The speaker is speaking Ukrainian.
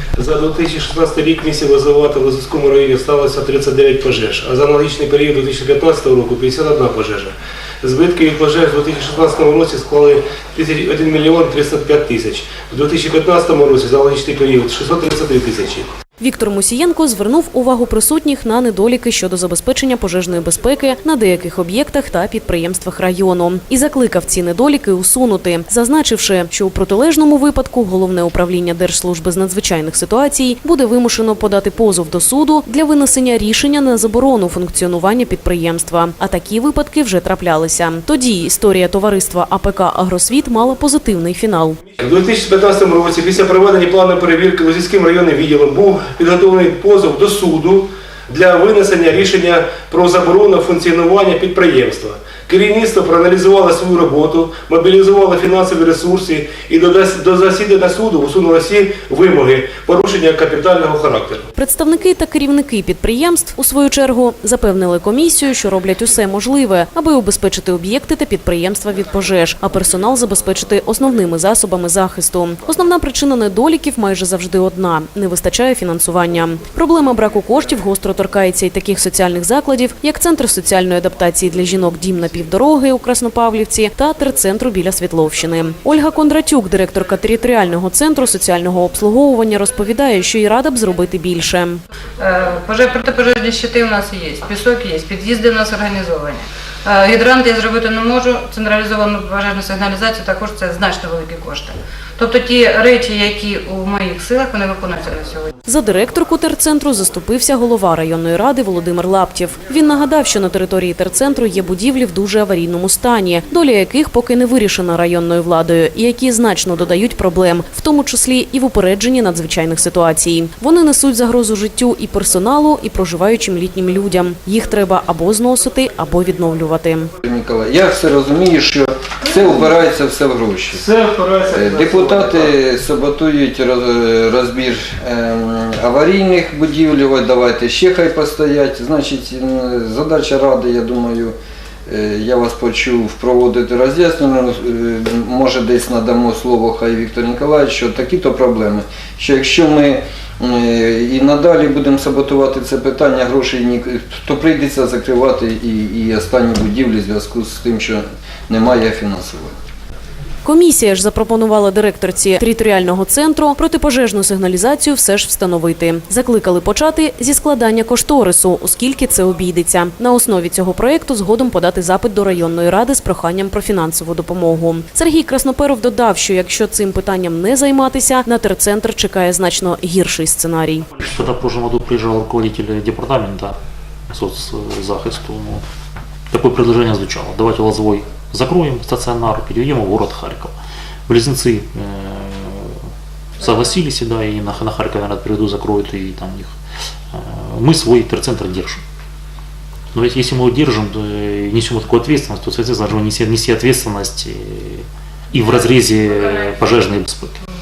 За 2016 рік в місті Лозовата в Лозовському районі сталося 39 пожеж, а за аналогічний період 2015 року 51 пожежа. Збитки від пожеж у 2016 році склали 1 мільйон 305 тисяч. У 2015 році за аналогічний період 633 тисячі. Віктор Мусієнко звернув увагу присутніх на недоліки щодо забезпечення пожежної безпеки на деяких об'єктах та підприємствах району і закликав ці недоліки усунути, зазначивши, що у протилежному випадку головне управління Держслужби з надзвичайних ситуацій буде вимушено подати позов до суду для винесення рішення на заборону функціонування підприємства. А такі випадки вже траплялися. Тоді історія товариства АПК Агросвіт мала позитивний фінал. У 2015 році після проведення планової перевірки Лозівським районним відділом був підготовлений позов до суду для винесення рішення про заборону функціонування підприємства. Керівництво проаналізувало свою роботу, мобілізувало фінансові ресурси і до засідання суду усунуло всі вимоги порушення капітального характеру. Представники та керівники підприємств у свою чергу запевнили комісію, що роблять усе можливе, аби убезпечити об'єкти та підприємства від пожеж, а персонал забезпечити основними засобами захисту. Основна причина недоліків майже завжди одна: не вистачає фінансування. Проблема браку коштів гостро торкається і таких соціальних закладів, як центр соціальної адаптації для жінок Дім на півдороги у Краснопавлівці та терцентру біля Світловщини. Ольга Кондратюк, директорка територіального центру соціального обслуговування, розповідає, що і рада б зробити більше. Е, Протипожежні щити у нас є, пісок є, під'їзди у нас організовані. Е, Гідранти я зробити не можу, централізовану пожежну сигналізацію також це значно великі кошти. Тобто ті речі, які у моїх силах, вони виконуються на сьогодні. За директорку терцентру заступився голова районної ради Володимир Лаптєв. Він нагадав, що на території терцентру є будівлі в дуже аварійному стані, доля яких поки не вирішена районною владою, і які значно додають проблем, в тому числі і в упередженні надзвичайних ситуацій. Вони несуть загрозу життю і персоналу, і проживаючим літнім людям. Їх треба або зносити, або відновлювати. Ніколай, я все розумію, що це вбирається все в гроші. Все впирається Депутати саботують роз- розбір ем, аварійних будівель, ось давайте ще хай постоять. Значить, задача ради, я думаю, е, я вас почув проводити роз'яснення, е, може десь надамо слово хай Віктор Ніколаєвич, що такі-то проблеми. Що якщо ми е, і надалі будемо саботувати це питання, грошей то прийдеться закривати і, і останні будівлі в зв'язку з тим, що немає фінансування. Комісія ж запропонувала директорці територіального центру протипожежну сигналізацію все ж встановити. Закликали почати зі складання кошторису, оскільки це обійдеться. На основі цього проєкту згодом подати запит до районної ради з проханням про фінансову допомогу. Сергій Красноперов додав, що якщо цим питанням не займатися, на терцентр чекає значно гірший сценарій. Когда в прошлом приезжал руководитель департамента соцзахисту, ну, такое предложение звучало. Давайте Лозовой закроем стационар, переведем в город Харьков. Близнецы э, согласились, и да, и на, на Харьков, наверное, переведу, закроют, и там их. Э, мы свой терцентр держим. Но ведь если мы его держим, э, несем такую ответственность, то, соответственно, должны нести, нести ответственность э, и в разрезе пожежної безпеки.